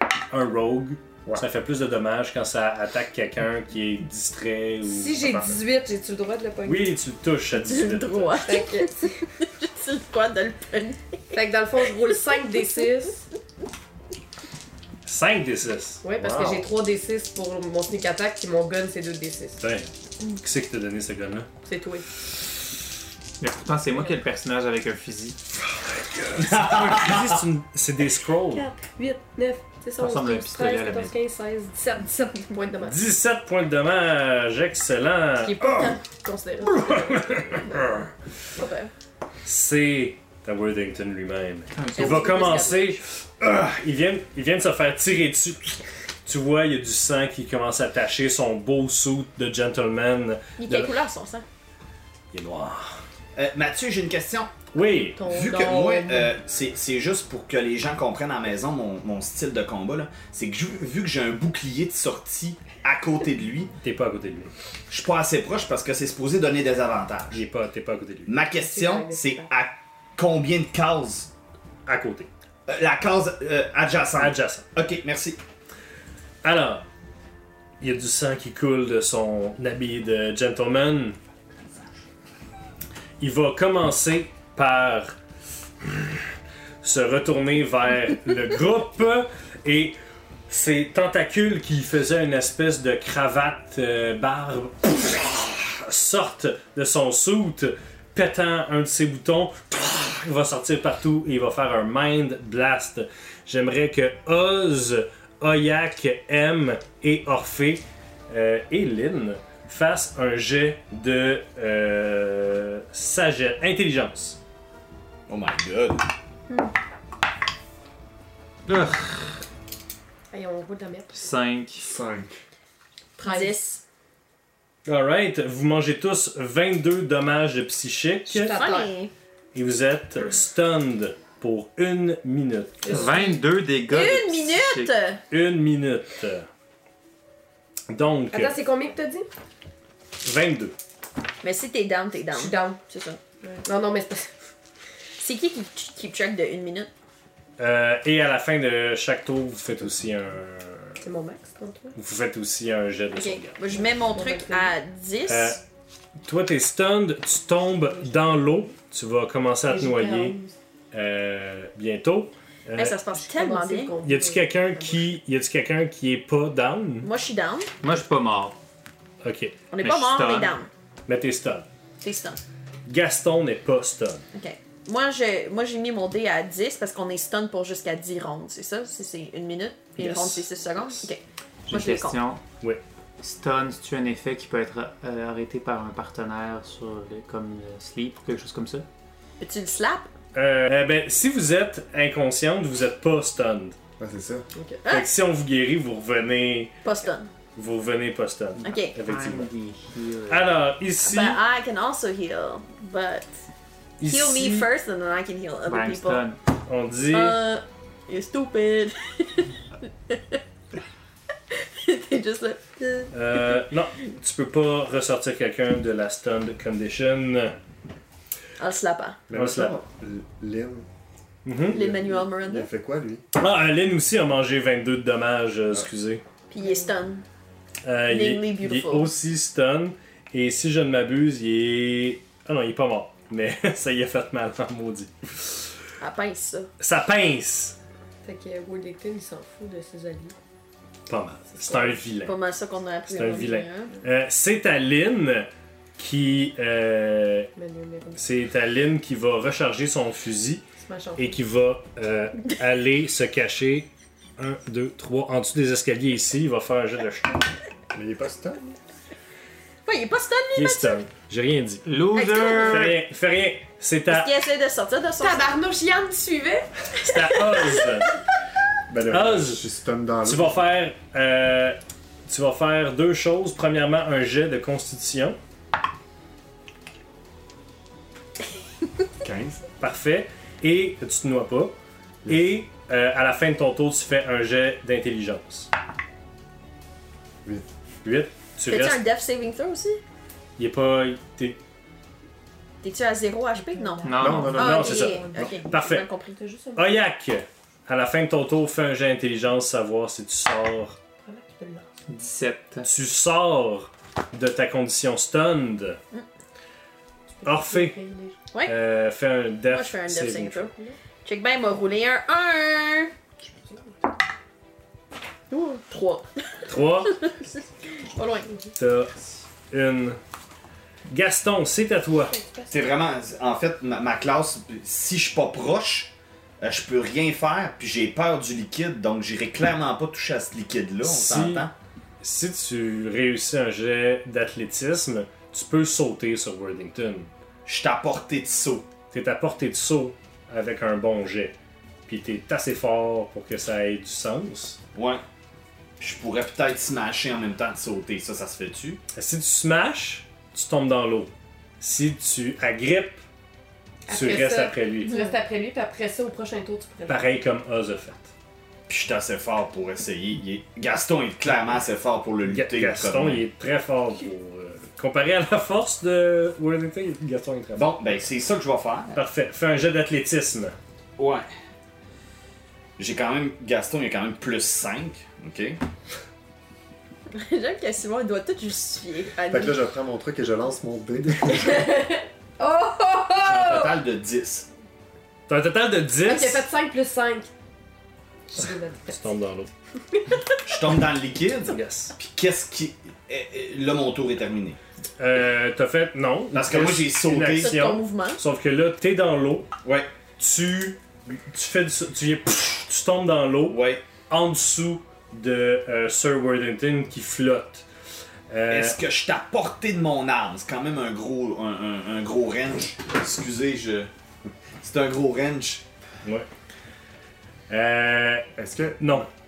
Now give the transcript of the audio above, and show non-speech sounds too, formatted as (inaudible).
un rogue, Ouais. ça fait plus de dommages quand ça attaque quelqu'un qui est distrait ou. Si j'ai Enfin, 18, j'ai-tu le droit de le pogner? Oui, tu le touches (laughs) à J'ai 18. le droit. Fait que, J'ai le droit de le panini. fait que dans le fond, je roule (laughs) 5 D6. 5 des 6. Ouais, parce Wow. que j'ai 3 D6 pour mon sneak attack, puis mon gun, c'est 2 D6. Qui c'est qui t'a donné ce (laughs) gun-là? C'est tout. Mais pourtant, c'est moi qui ai le personnage avec un fusil. Ah, C'est une- C'est des scrolls. 4, 8, 9, 10, Ça 11, ressemble à un 12, pistolet à 13, la 14, 15, 16, 17, 17 points de dommage. 17 points de dommage, excellent. Qui est pas tant considéré. Pas peur. (laughs) C'est à Worthington lui-même. Il Est-ce va qu'il peut commencer. Ah, il, vient, il vient de se faire tirer dessus. Tu vois, il y a du sang qui commence à tacher son beau suit de gentleman. Il est quelle couleur son sang? Il est noir. Euh, Mathieu, j'ai une question. Oui, Ton Vu que dôme. moi, euh, c'est c'est juste pour que les gens comprennent à la maison mon, mon style de combat, là, c'est que ju- vu que j'ai un bouclier de sortie à côté de lui, t'es pas à côté de lui. je suis pas assez proche parce que c'est supposé donner des avantages. Il est pas- T'es pas à côté de lui. Ma question, c'est à combien de cases À côté. Euh, La case euh, adjacente. Adjacent. ok, merci. Alors, il y a du sang qui coule de son habit de gentleman. Il va commencer par se retourner vers le groupe et ses tentacules qui faisaient une espèce de cravate euh, barbe sortent de son soute, pétant un de ses boutons. Il va sortir partout et il va faire un mind blast. J'aimerais que Oz, Oyak, M et Orphée euh, et Lynn fassent un jet de euh, sagesse, intelligence. Oh my god. Hey, on roule de la merde. 5. 5. 10. Alright, vous mangez tous 22 dommages psychiques Je suis à terre. Allez. et vous êtes stunned pour une minute. 22 dégâts. Une de minute! psychique. Une minute. Donc, Attends, c'est combien que t'as dit? 22. Mais si t'es down, t'es Je down. suis down. C'est ça. Non, non, mais c'est pas ça. C'est qui qui ch- keep track de une minute? Euh, et à la fin de chaque tour, vous faites aussi un. C'est mon max, 33. Vous faites aussi un jet de Ok, sauvegarde. moi, je mets mon truc ben, à 10. Euh, toi, t'es stunned, tu tombes dans l'eau, tu vas commencer à te noyer euh, bientôt. Euh, Eh, ça se passe tellement bien. y a-tu quelqu'un qui, y a-tu quelqu'un qui est pas down Moi, je suis down. Moi, je suis pas mort. Ok, On n'est Mais pas je mort, suis on est stun. down. mais t'es stun. T'es stun. Gaston n'est pas stun. Ok. Moi, je, moi, j'ai mis mon dé à 10 parce qu'on est stun pour jusqu'à 10 rondes, c'est ça? Si c'est une minute, puis une Yes. ronde, c'est 6 secondes? Ok. J'ai Moi, une je les compte. question. Oui. Stun, c'est-tu un effet qui peut être euh, arrêté par un partenaire sur le- comme le sleep ou quelque chose comme ça? Peux-tu le slap? Euh, euh, ben, si vous êtes inconsciente, vous êtes pas stunned. Ah, c'est ça. Fait que si on vous guérit, vous revenez, Pas stun. vous revenez pas stun. Euh, Ok. Effectivement. I'm the healer. Ah, Alors ici, But I can also heal. But ici, Ah bah, heal me first and then I can heal other Ben, I'm people. stun. on dit, Uh, you're stupid. (laughs) T'es juste là. euh, euh, non, tu peux pas ressortir quelqu'un de la stunned condition. En le slappant. Mais On moi, se lave. ça, Lynn. Mhm. il a- L'Emmanuel Miranda. Il a fait quoi, lui Ah, euh, Lynn aussi a mangé 22 de dommages, euh, excusez. Puis il est stun. Euh, il, est, Mainly il est beautiful. aussi stun. Et si je ne m'abuse, il est. Ah non, il est pas mort. Mais (laughs) ça y a fait mal, en maudit. À pince Ah, ça. Ça pince! Fait que Woodington, il s'en fout de ses alliés. Pas mal. C'est un vilain. Pas mal ça qu'on a appris. C'est un en vilain. premier, hein. Euh, c'est à Lynn qui. euh, Manuel Miranda. c'est à Lynn qui va recharger son fusil C'est ma chanson. et qui va euh, aller se cacher. 1, 2, 3. En dessous des escaliers ici, il va faire un jeu de chien. Mais il est pas stun. Ouais, il est pas stun. Il est stun. J'ai rien dit. Fais Loser! rien, fais rien. C'est à, Parce qu'il essaie de sortir de son. Tabarnouche, Yann, tu suivais? c'est à Oz. Ben là, Ah, je je- suis stun dans Tu l'eau. vas faire. euh, tu vas faire deux choses. Premièrement, un jet de constitution. 15. Parfait. Et tu te noies pas. Et euh, à la fin de ton tour, tu fais un jet d'intelligence. Huit. 8. Tu T'es-tu un restes. death saving throw aussi? Il est pas. t'es- T'es-tu à 0 HP? Non. Non, Non, non, non. Ah, non, ok, c'est ça. Ok. Parfait. J'ai bien compris. T'as juste un peu. Oyak! À la fin de ton tour, fais un jet d'intelligence, savoir si tu sors. Comment tu le lances? 17. Tu sors de ta condition stunned. Orphée. Euh, fais un death. Moi, je fais un death saving saving throw. Check ben, il m'a roulé un 1. 3. Trois. Pas loin. T'as une. Gaston, c'est à toi. C'est vraiment, en fait, ma, ma classe, si je suis pas proche, euh, je peux rien faire, puis j'ai peur du liquide, donc j'irai clairement pas toucher à ce liquide-là, on Si. s'entend. Si tu réussis un jet d'athlétisme, tu peux sauter sur Worthington. Je suis à portée de saut. T'es à portée de saut avec un bon jet. Puis t'es assez fort pour que ça ait du sens. Ouais. Je pourrais peut-être smasher en même temps de sauter, ça, ça se fait-tu? Si tu smashes, tu tombes dans l'eau. Si tu agrippes, tu Après restes ça. après lui. Tu restes après lui, puis après ça, au prochain tour, tu pourrais. Pareil comme Oz a fait. Puis je suis assez fort pour essayer. Il est- Gaston est clairement assez fort pour le Ga- lutter. Gaston, autrement. il est très fort pour. euh, comparé à la force de Worthington, Gaston est très fort. Bon, ben c'est ça que je vais faire. Parfait. Fais un jet d'athlétisme. Ouais. J'ai quand même. Gaston, il a quand même plus 5. OK? J'aime que Simon, il doit tout justifier. à Fait que lui. là, je prends mon truc et je lance mon dé. Oh! Un total de 10. T'as un total de 10. Ah, J'ai fait 5 plus 5. Tu tombes dans l'eau. Je tombe dans le liquide. Yes. Puis qu'est-ce qui. eh, eh, Là, mon tour est terminé. Euh, t'as fait. Non. Parce que moi, j'ai Une sauté. Ça, c'est ton action. mouvement. Sauf que là, t'es dans l'eau. Ouais. Tu. Tu fais du. Tu, es- tu tombes dans l'eau. Ouais. En dessous de euh, Sir Worthington qui flotte. Euh, Est-ce que je suis à portée de mon arme? C'est quand même un gros. Un, un- un gros range. Excusez, je. C'est un gros range. euh, Est-ce que. non.